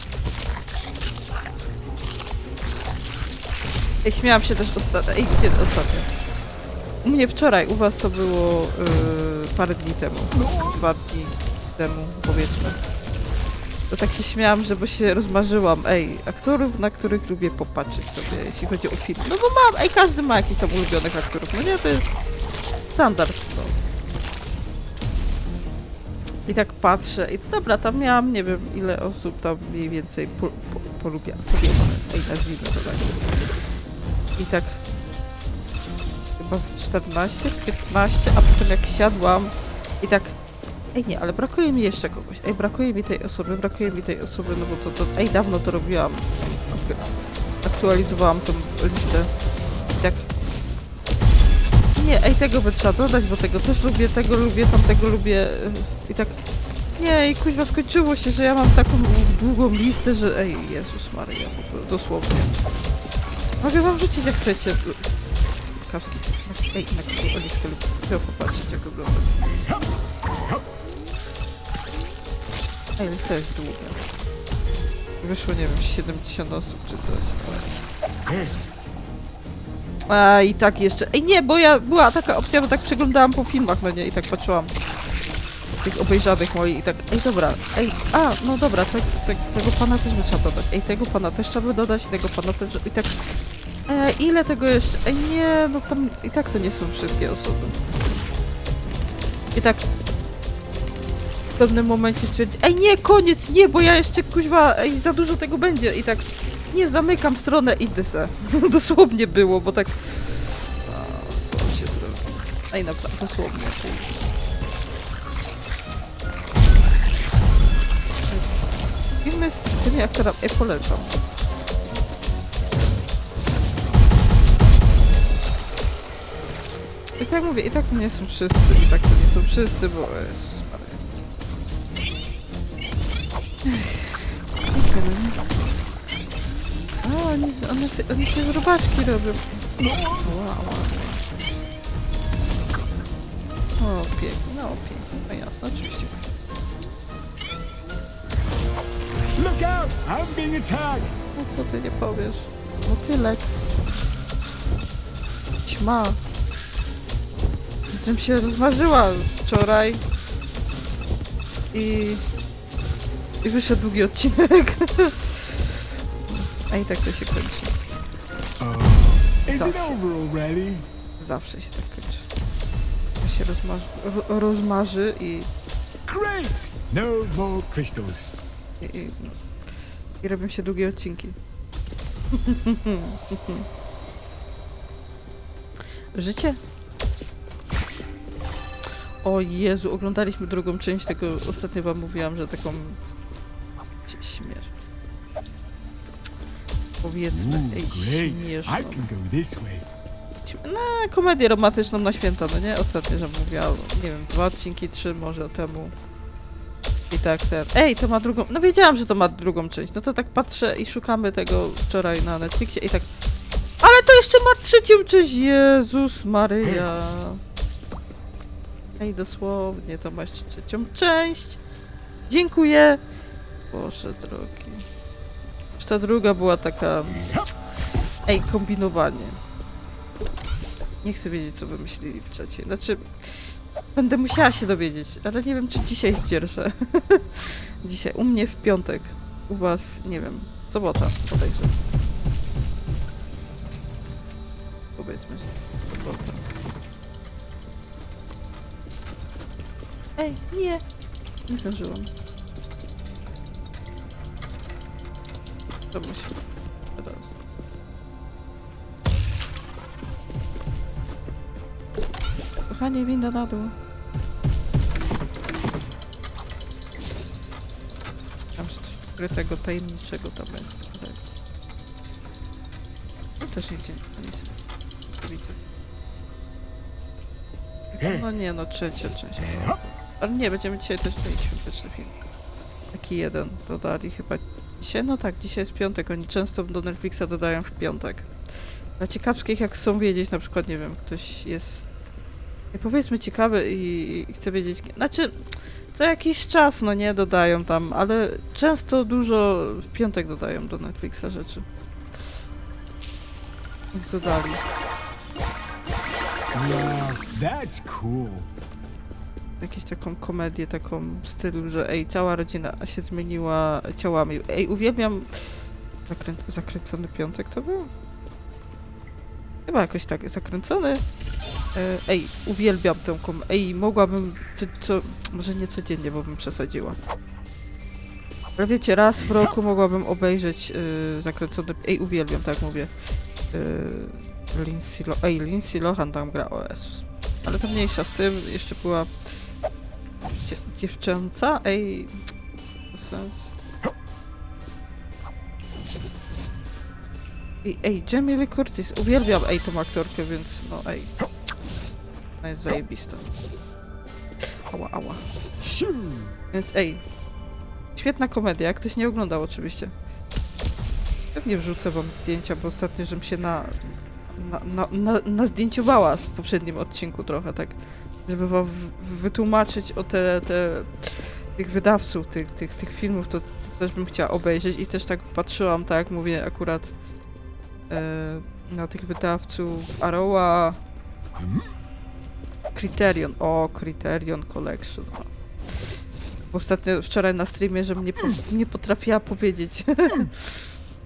Ej, śmiałam się też ostatnio. Ej, kiedy ostatnio? U mnie wczoraj, u was to było yy, parę dni temu. Dwa dni temu, powiedzmy. To tak się śmiałam, że bo się rozmarzyłam. Ej, aktorów, na których lubię popatrzeć sobie, jeśli chodzi o film. No bo mam, ej, każdy ma jakiś tam ulubionych aktorów. No nie, to jest standard, no. I tak patrzę i dobra, tam miałam, nie wiem, ile osób tam mniej więcej po, po, polubia, polubione. Ej, nazwijmy to tak. I tak chyba z 14, z 15, a potem jak siadłam i tak Ej nie, ale brakuje mi jeszcze kogoś. Ej, brakuje mi tej osoby, brakuje mi tej osoby, no bo to, to ej, dawno to robiłam. Aktualizowałam tą listę. I tak nie, ej, tego by trzeba dodać, bo tego też lubię, tego lubię, tamtego lubię. I tak nie, i kuźwa skończyło się, że ja mam taką długą listę, że ej, Jezus Maria, dosłownie. Mogę wam rzucić jak chcecie. Kawski. Ej, na kogo oliwkę lub chcę popatrzeć jak wygląda. Ale to jest długie. Wyszło, nie wiem, 70 osób czy coś. A i tak jeszcze. Ej, nie, bo ja była taka opcja, bo tak przeglądałam po filmach, no nie, i tak patrzyłam. Tych obejrzanych moich i tak, ej dobra, ej, a, no dobra, tak, tak, tego pana też by trzeba dodać. Ej, tego pana też trzeba by dodać, i tego pana też, i tak. E, ile tego jeszcze? Ej, nie, no tam i tak to nie są wszystkie osoby. I tak pewnym momencie stwierdzi, ej nie, koniec, nie, bo ja jeszcze kuźwa, ej, za dużo tego będzie i tak, nie, zamykam stronę, idę se. dosłownie było, bo tak... A, to się. Ej, naprawdę, dosłownie. Filmy z tymi aktorami, ej, polecam. I tak mówię, i tak nie są wszyscy, i tak to nie są wszyscy, bo Jezus Nie? A, oni, one, się- oni się z robaczki robią. Wow. O, pięknie, no pięknie, no jasne, oczywiście. Look out! I'm being attacked! No co ty nie powiesz? Motylek. Ćma. Z czym się rozmarzyła wczoraj. I... I wyszedł długi odcinek. A i tak to się kończy. Zawsze. Zawsze się tak kończy. To się rozmarzy, ro, rozmarzy i, Great! No more crystals. i, i, i robią się długie odcinki. Życie? O Jezu, oglądaliśmy drugą część tego, ostatnio wam mówiłam, że taką Powiedzmy, ej, great. śmieszną. I can go this way. No, komedię romantyczną na święta, no nie? Ostatnio, że mówiłam, nie wiem, dwa odcinki, trzy może temu. I tak ten. Ej, to ma drugą. No wiedziałam, że to ma drugą część. No to tak patrzę i szukamy tego wczoraj na Netflixie i tak. Ale to jeszcze ma trzecią część! Jezus Maryja. Ej, dosłownie, to ma jeszcze trzecią część. Dziękuję. Boże drogi. Już ta druga była taka. Ej, kombinowanie. Nie chcę wiedzieć, co wymyślili w czacie. Znaczy, będę musiała się dowiedzieć, ale nie wiem, czy dzisiaj zdzierżę. dzisiaj, u mnie w piątek, u was, nie wiem, sobota, podejrzewam. Powiedzmy, że sobota. Ej, nie! Nie zdążyłam. To musi... Teraz. Kochanie, winda na dół. Tam coś ukrytego, tajemniczego tam jest. No też. Nie widzę. No nie, no trzecia część. Ale nie, będziemy dzisiaj też mieć świąteczny film. Taki jeden dodali chyba dzisiaj. No tak, dzisiaj jest piątek. Oni często do Netflixa dodają w piątek. Dla ciekawskich, jak chcą wiedzieć, na przykład, nie wiem, ktoś jest powiedzmy ciekawy i, i chcę wiedzieć, znaczy co jakiś czas, no nie, dodają tam, ale często dużo w piątek dodają do Netflixa rzeczy. Więc dodali. Wow, that's cool. Jakąś taką komedię, taką w stylu, że ej, cała rodzina się zmieniła ciałami. Ej, uwielbiam zakrę... zakręcony piątek to był? Chyba jakoś tak, zakręcony. E, Ej, uwielbiam tę kom... Ej, mogłabym, co, co, może nie codziennie, bo bym przesadziła. Ale wiecie, raz w roku mogłabym obejrzeć y, zakręcony... Ej, uwielbiam, tak mówię. Y, Lindsay Lo... Ej, Lindsay Lohan tam gra, o Jezus. Ale to mniejsza z tym, jeszcze była dzie dziewczęca? Ej, sens. Ej, ej, Jamie Lee Curtis, uwielbiam ej tą aktorkę, więc no ej. Ona jest zajebista. Ała, ała. Więc ej, świetna komedia, jak ktoś nie oglądał oczywiście. Pewnie wrzucę wam zdjęcia, bo ostatnio żem się na, na, na, na, na zdjęciowała w poprzednim odcinku trochę, tak. Żeby wam wytłumaczyć o te, te tych wydawców, tych, tych, tych filmów, to, to też bym chciała obejrzeć i też tak patrzyłam, tak, mówię akurat e, na tych wydawców Arrowa, Hmm? Criterion, o, Criterion Collection. Ostatnio, wczoraj na streamie, że mnie po, nie potrafiła powiedzieć.